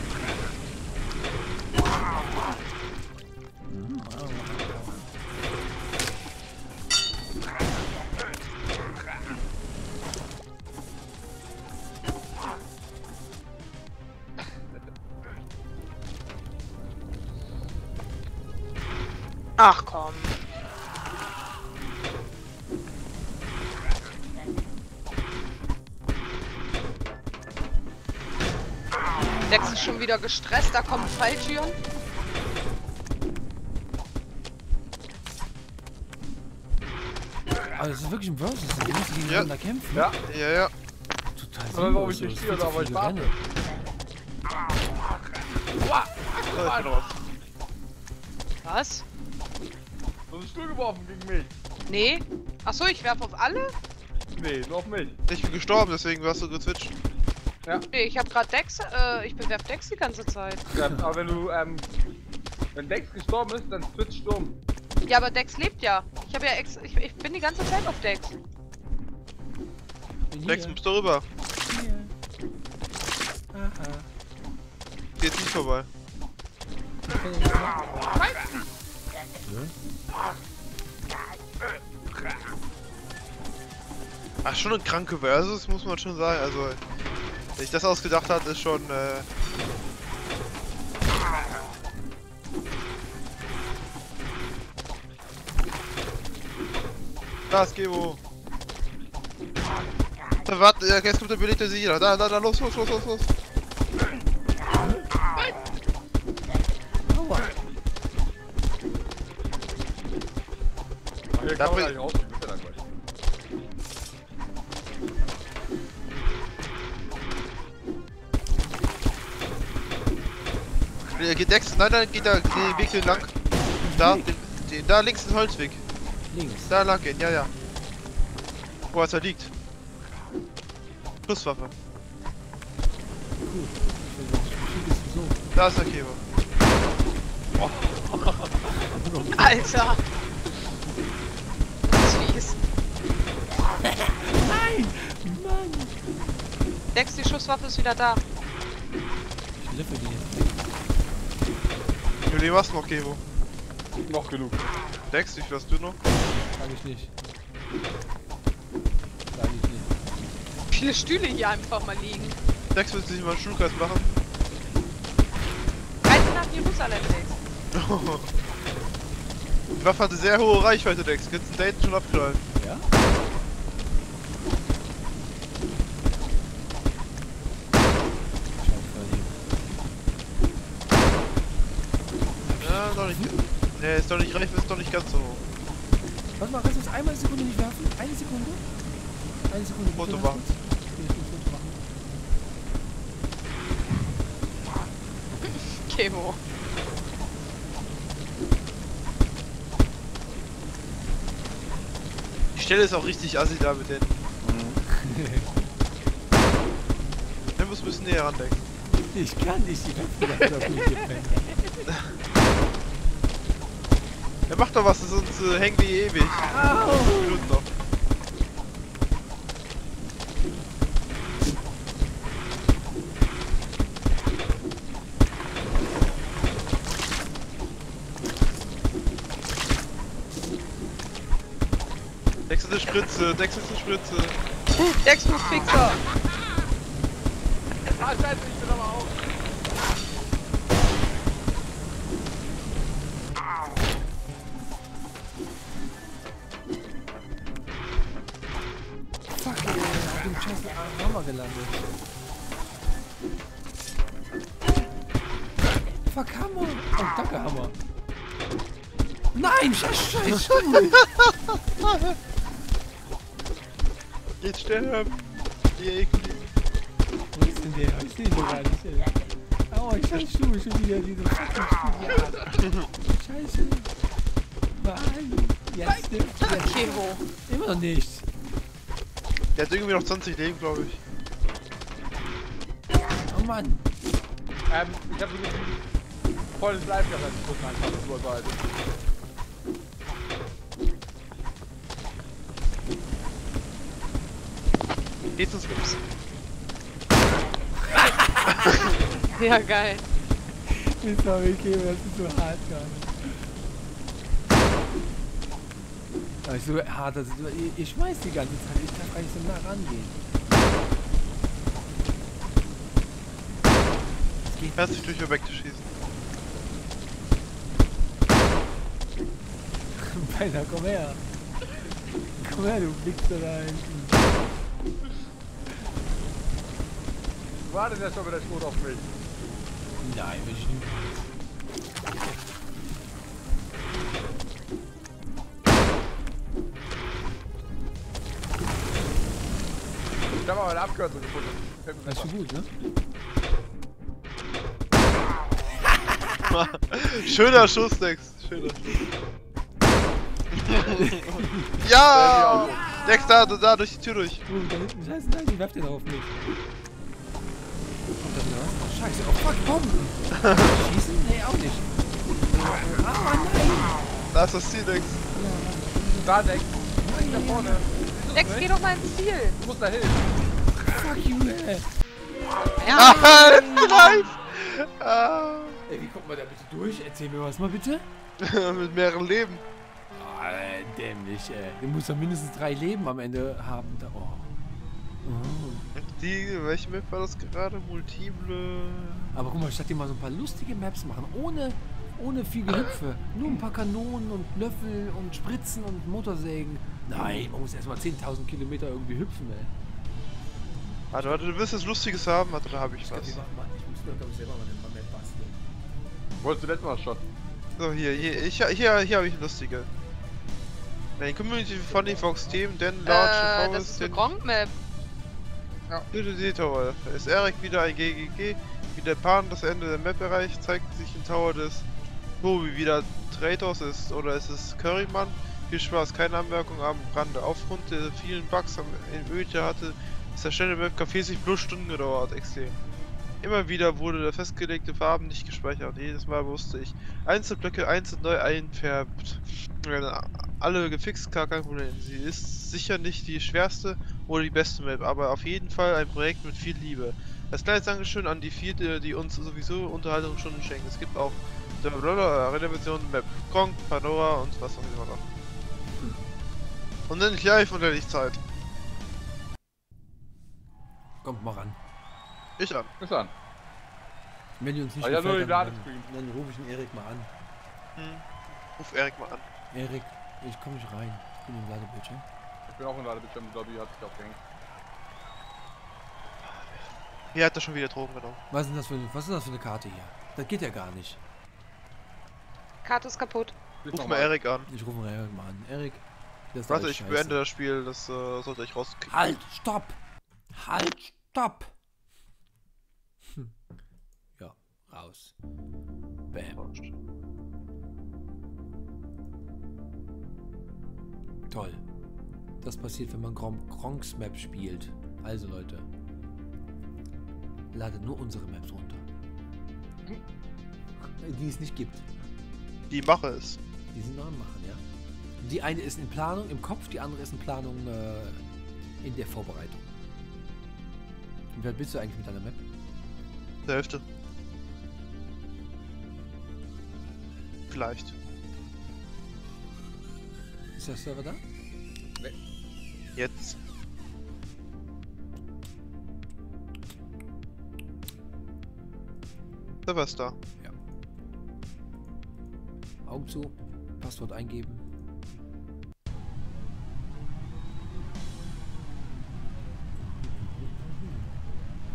Wieder gestresst, da kommen Falltüren. Aber das ist wirklich ein Versus. Die müssen gegeneinander kämpfen. Ja, Ja, ja. Total Aber warum ich sinnlos, nicht so. hier aber ich warte? Was? du hast einen Stuhl geworfen gegen mich. Nee? Achso, ich werfe auf alle? Nee, nur auf mich. Ich bin gestorben, deswegen warst du gezwitscht. Nee, ich habe gerade Dex, äh, ich bewerf Dex die ganze Zeit. Ja, aber wenn du, ähm, wenn Dex gestorben ist, dann switcht Sturm. Ja, aber Dex lebt ja. Ich habe ja ex ich, ich bin die ganze Zeit auf Dex. Dex, musst du rüber. hier. Aha. Geht nicht vorbei. Ja machen. Ach, schon ein kranke Versus, muss man schon sagen. Also, sich das ausgedacht hat, ist schon, äh... Da ist Gebo. Da, warte, jetzt kommt der belegte Sieger. Da, da, da, los, los, los, los, los. Aua. Hier Da Geht Dex, nein, nein, geht da den Weg hier lang. Da, den, den, da links ist ein Holzweg. Links. Da lang gehen, ja, ja. Wo er liegt. Schusswaffe. Da ist der Käfer. Alter. Das ist fies. Nein! Mann! Dex, die Schusswaffe ist wieder da. Ich löffel die jetzt. Wie viel hast du noch, Kevo? Noch genug. Dex, wie viel hast du noch? Sag ich nicht. Sag ich nicht. Viele Stühle hier einfach mal liegen. Dex, willst du nicht mal einen Schulkreis machen? Reise nach Jerusalem, Dex. Die Waffe hatte sehr hohe Reichweite, Dex. Kannst ein Date schon abknallen. Ja, noch nicht. Ne, ist doch nicht reich, ist doch nicht ganz so hoch. Warte mal, kannst du jetzt einmal eine Sekunde nicht werfen? Eine Sekunde? Eine Sekunde. Foto machen. Kemo. Die Stelle ist auch richtig assi da mit den. Wir müssen ein bisschen näher ran, Dex. Ich kann nicht, ich hab vielleicht auf mich gepennt. Ja, mach doch was, sonst äh, hängen wir ewig. Au! Minuten noch. Dex ist eine Spritze, Dex ist eine Spritze. Dex muss Fixer. Ah, scheiße, ich bin aber auch. Scheiß, scheiß Stuhl. Jetzt sterben! Ihr Ekli. Wo ist denn der? Ich sehe ihn gar nicht. ey. Aua, ich scheiß Stuhl schon wieder. Diese fucking Stuhl. Scheiße. Nein. Jetzt, jetzt, jetzt. Okay, wo? Immer noch nicht. Der hat irgendwie noch 20 Leben, glaube ich. Oh Mann. Ähm, ich hab so ein volles Live gehabt, ich gucken einfach, das war uns Gips. Ja, geil. Das war okay, das ist so hart gerade. Aber so hart, das ist, ich, ich schmeiß die ganze Zeit, ich darf gar nicht so nah rangehen. Das Erst sich durch wegzuschießen. nicht. Beinahe, komm her. Komm her, du Wichser da hinten. Wartet ja schon wieder Schrot auf mich. Nein, will ich nicht. Ich hab aber eine Abkürzung gefunden. Das ist schon gut, ne? Schöner Schuss, Dex. Schöner Schuss. ja! Dex, da, da, durch die Tür durch. Oh, da hinten, scheiße, nein, die werft den auf mich. Scheiße, oh fuck, Bomben! Schießen? Nee, auch nicht. Ah, nein! Da ist das Ziel, Dex. Da, Deck. Da vorne. Lex, geh doch mal ins Ziel. Du musst da hin. Fuck you, ey! Ja. Ah, live! Ah, Ey, wie kommt man da bitte durch? Erzähl mir was mal bitte. mit mehreren Leben. Ah, dämlich, ey. Du musst ja mindestens drei Leben am Ende haben. Da, oh. Oh. Die, welche Map war das gerade? Multiple. Aber guck mal, statt dir mal so ein paar lustige Maps machen, ohne, ohne viel Gehüpfe, nur ein paar Kanonen und Löffel und Spritzen und Motorsägen. Nein, man muss erstmal 10.000 Kilometer irgendwie hüpfen, ey. Warte, warte, du willst was Lustiges haben? Warte, da habe ich Ich glaub, was. mal- ich muss mir, glaube ich, selber mal eine Map basteln. Wolltest du letztes Mal schon. So, hier, hier, ich, hier, hier habe ich eine lustige. Die Community von den Fox Team, denn Äh, Launch das ist eine den Gronk-Map. DDD Tower. Ist Erik wieder ein GGG, wie der Pan das Ende der Map erreicht, zeigt sich im Tower des Tobi wieder Traitors ist oder ist es Curryman. Viel Spaß, keine Anmerkung am Rande. Aufgrund der vielen Bugs am in Öte hatte, ist der schnelle Webcam 40 plus Stunden gedauert, extrem. Immer wieder wurde der festgelegte Farben nicht gespeichert. Jedes Mal wusste ich, Einzelblöcke einzeln neu einfärbt. Alle gefixt, gar kein Problem. Sie ist sicher nicht die schwerste oder die beste Map, aber auf jeden Fall ein Projekt mit viel Liebe. Als kleines Dankeschön an die vierte, die uns sowieso Unterhaltungsstunden schenken. Es gibt auch der Arena-Version Map, Kong, Pandora und was auch immer noch. Und endlich live und endlich Zeit. Kommt mal ran. Ich an. Bis dann. Wenn die uns nicht Ah, ja, nur dann, Ladescreen. dann, rufe ich den Erik mal an. Hm. Ruf Erik mal an. Erik, ich komme nicht rein. Ich bin im Ladebildschirm. Ich bin auch in Ladebildschirm, Lobby hat sich aufgehängt. Hier hat er schon wieder Drogen genommen. Was ist denn das für, eine- was ist das für eine Karte hier? Das geht ja gar nicht. Karte ist kaputt. Bis Ruf mal Erik an. Ich rufe mal Erik mal an. Erik, das ist Warte, ich scheiße. beende das Spiel, das äh, sollte ich rauskriegen. Halt, stopp! Halt, stopp! Hm. Ja, raus. Bam. Toll. Das passiert, wenn man Gronks Map spielt. Also Leute, ladet nur unsere Maps runter. Die es nicht gibt. Die mache es. Die sind noch am Machen, ja. Die eine ist in Planung im Kopf, die andere ist in Planung äh, in der Vorbereitung. Wie weit bist du eigentlich mit deiner Map? Der Hälfte. Vielleicht. Ist der Server da? Jetzt. Da war's da. Augen zu, Passwort eingeben.